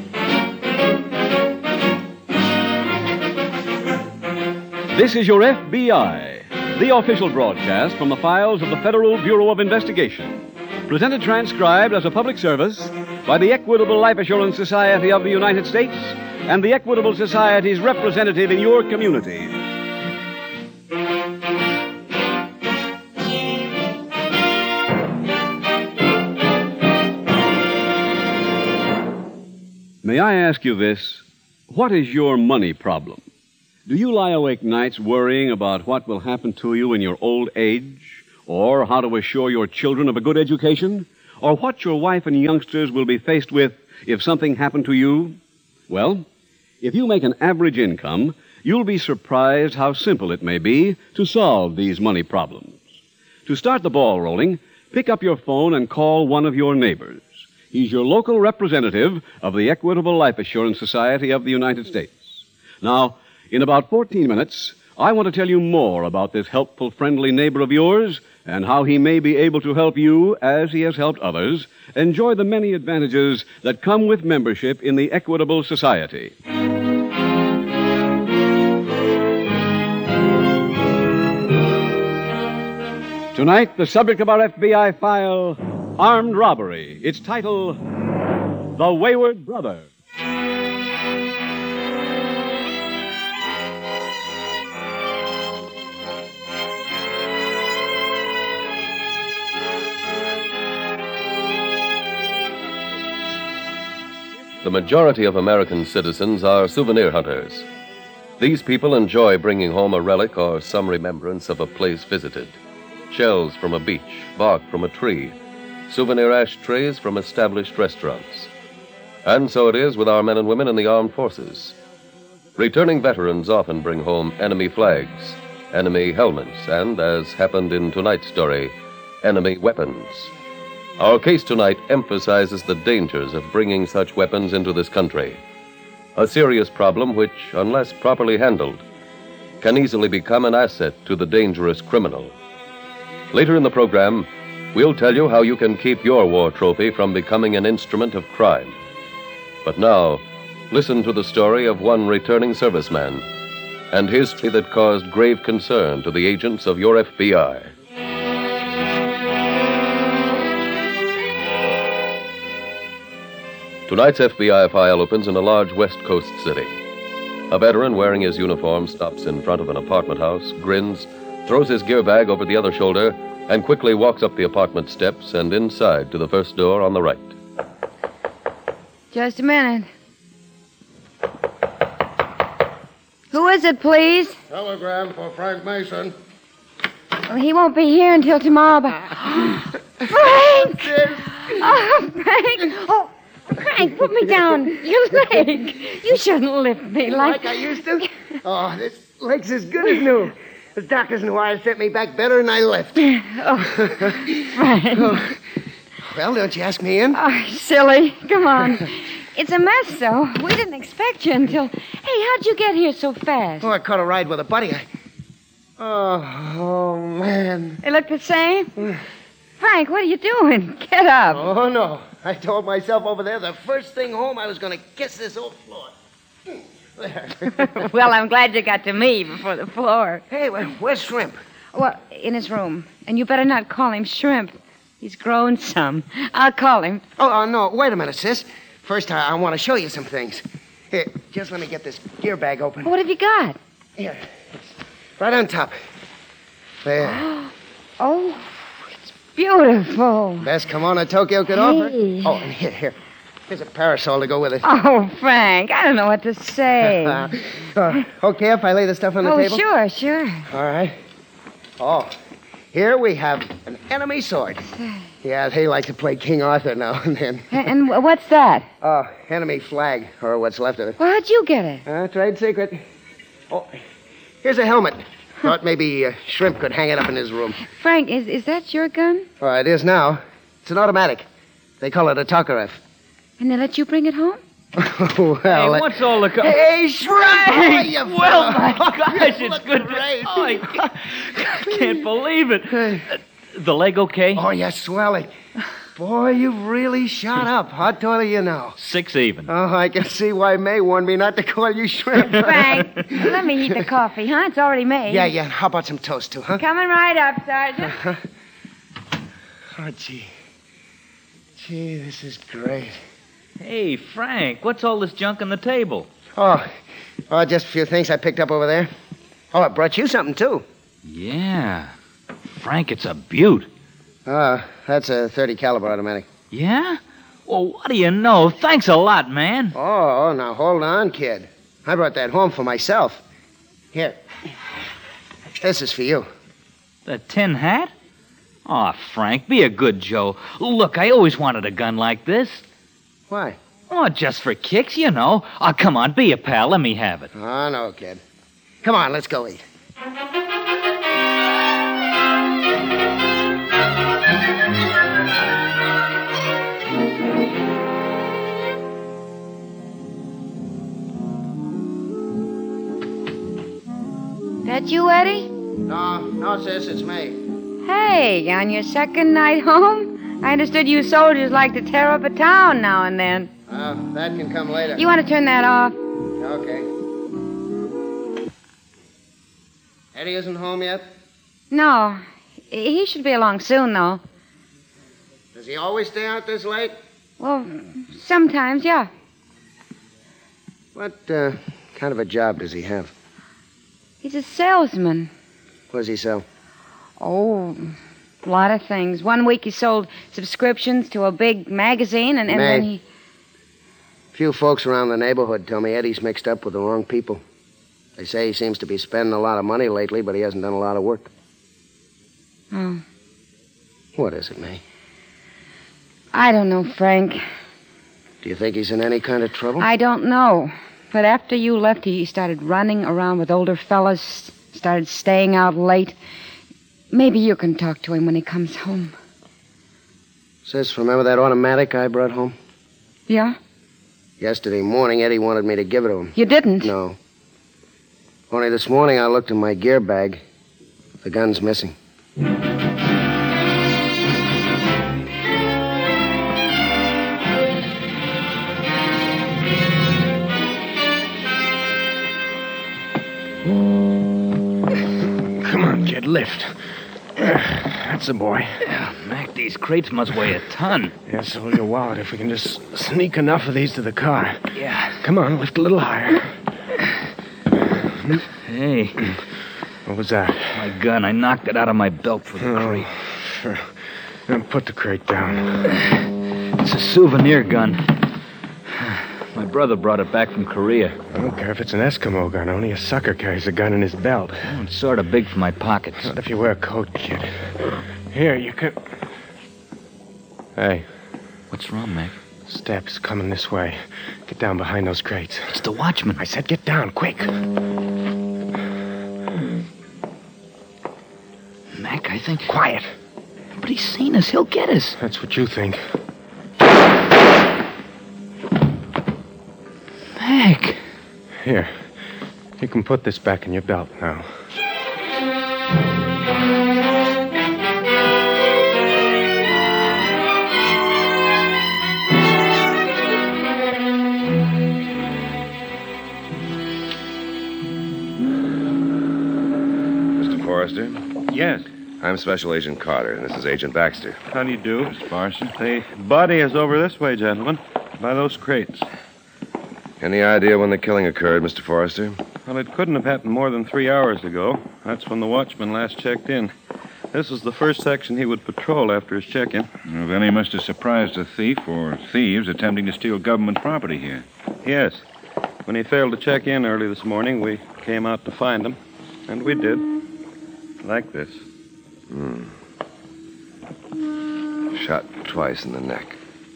This is your FBI, the official broadcast from the files of the Federal Bureau of Investigation. Presented transcribed as a public service by the Equitable Life Assurance Society of the United States and the Equitable Society's representative in your community. May I ask you this? What is your money problem? Do you lie awake nights worrying about what will happen to you in your old age? Or how to assure your children of a good education? Or what your wife and youngsters will be faced with if something happened to you? Well, if you make an average income, you'll be surprised how simple it may be to solve these money problems. To start the ball rolling, pick up your phone and call one of your neighbors. He's your local representative of the Equitable Life Assurance Society of the United States. Now, in about 14 minutes, I want to tell you more about this helpful, friendly neighbor of yours and how he may be able to help you, as he has helped others, enjoy the many advantages that come with membership in the Equitable Society. Tonight, the subject of our FBI file Armed Robbery. Its title The Wayward Brother. The majority of American citizens are souvenir hunters. These people enjoy bringing home a relic or some remembrance of a place visited shells from a beach, bark from a tree, souvenir ashtrays from established restaurants. And so it is with our men and women in the armed forces. Returning veterans often bring home enemy flags, enemy helmets, and, as happened in tonight's story, enemy weapons. Our case tonight emphasizes the dangers of bringing such weapons into this country. A serious problem which, unless properly handled, can easily become an asset to the dangerous criminal. Later in the program, we'll tell you how you can keep your war trophy from becoming an instrument of crime. But now, listen to the story of one returning serviceman and his history that caused grave concern to the agents of your FBI. Tonight's FBI file opens in a large West Coast city. A veteran wearing his uniform stops in front of an apartment house, grins, throws his gear bag over the other shoulder, and quickly walks up the apartment steps and inside to the first door on the right. Just a minute. Who is it, please? Telegram for Frank Mason. Well, he won't be here until tomorrow, but. Frank! Oh, Frank! Oh, Frank, put me down. You leg. You shouldn't lift me like. Like I used to? Oh, this leg's as good as new. The doctors and wires sent me back better than I left. Oh, Oh. Frank. Well, don't you ask me in? Oh, silly. Come on. It's a mess, though. We didn't expect you until. Hey, how'd you get here so fast? Oh, I caught a ride with a buddy. I... Oh, oh, man. They look the same? Frank, what are you doing? Get up. Oh, no. I told myself over there the first thing home I was going to kiss this old floor. Hmm. There. Well, I'm glad you got to me before the floor. hey, well, where's Shrimp? Well, in his room. And you better not call him Shrimp. He's grown some. I'll call him. Oh, oh, no. Wait a minute, sis. First, I, I want to show you some things. Here, just let me get this gear bag open. What have you got? Here. It's right on top. There. Oh, it's beautiful. Best kimono Tokyo could offer. Hey. Oh, and here, here. Here's a parasol to go with it. Oh, Frank, I don't know what to say. Uh, uh, okay, if I lay the stuff on the oh, table? sure, sure. All right. Oh, here we have an enemy sword. Yeah, they like to play King Arthur now and then. A- And wh- what's that? Oh, enemy flag, or what's left of it. Well, how'd you get it? Uh, trade secret. Oh, here's a helmet. Thought maybe uh, Shrimp could hang it up in his room. Frank, is, is that your gun? Oh, it is now. It's an automatic. They call it a Tokarev. And they let you bring it home? well, Hey, it- what's all the... Co- Hey, Shrek! how are you, fella? well, my gosh, You it's look good. to- Great. Oh, I ca- I can't believe it. Uh, The leg okay? Oh, yes, swelling. Boy, you've really shot up. How tall do you know? Six even. Oh, I can see why May warned me not to call you shrimp. Frank, let me heat the coffee, huh? It's already made. yeah, yeah. How about some toast, too, huh? Coming right up, Sergeant. Oh, gee. Gee, this is great. Hey, Frank, what's all this junk on the table? Oh, oh just a few things I picked up over there. Oh, I brought you something, too. Yeah. Frank, it's a beaut. Ah, that's a 30 caliber automatic. Yeah? Well, what do you know? Thanks a lot, man. Oh, oh, now hold on, kid. I brought that home for myself. Here. This is for you. The tin hat? Aw, Frank, be a good Joe. Look, I always wanted a gun like this. Why? Oh, just for kicks, you know. Oh, come on, be a pal. Let me have it. Oh, no, kid. Come on, let's go eat. That you, Eddie? No, no, sis, it's me. Hey, on your second night home? I understood you soldiers like to tear up a town now and then. Uh, that can come later. You want to turn that off? Okay. Eddie isn't home yet? No. He should be along soon, though. Does he always stay out this late? Well, sometimes, yeah. What uh, kind of a job does he have? He's a salesman. What does he sell? Oh, a lot of things. One week he sold subscriptions to a big magazine, and, and then Mag- he. Few folks around the neighborhood tell me Eddie's mixed up with the wrong people. They say he seems to be spending a lot of money lately, but he hasn't done a lot of work. Oh, What is it, May? I don't know, Frank. Do you think he's in any kind of trouble? I don't know. But after you left, he started running around with older fellas, started staying out late. Maybe you can talk to him when he comes home. Sis, remember that automatic I brought home? Yeah? Yesterday morning, Eddie wanted me to give it to him. You didn't? No. Only this morning I looked in my gear bag. The gun's missing. Come on, kid, lift. That's the boy. Mac, these crates must weigh a ton. Yeah, so will your wallet if we can just sneak enough of these to the car. Yeah. Come on, lift a little higher. Hey, What was that? my gun. I knocked it out of my belt for Oh, the crate. Sure. Now put the crate down. It's a souvenir gun. My brother brought it back from Korea. I don't care if it's an Eskimo gun. Only a sucker carries a gun in his belt. Oh, It's sort of big for my pockets. Not if you wear a coat, kid. Here, you can. Hey, What's wrong, Mac? steps coming this way. Get down behind those crates. It's the watchman. I said get down, quick. Mac, I think. Quiet. But he's seen us. He'll get us. That's what you think. Mac. Here. You can put this back in your belt now. Mr. Forrester? Yes. I'm Special Agent Carter, and this is Agent Baxter. How do you do? Miss Barson. The body is over this way, gentlemen, by those crates. Any idea when the killing occurred, Mr. Forrester? Well, it couldn't have happened more than three hours ago. That's when the watchman last checked in. This is the first section he would patrol after his check in. Well, then he must have surprised a thief or thieves attempting to steal government property here. Yes. When he failed to check in early this morning, we came out to find him. And we did. Like this. Shot twice in the neck.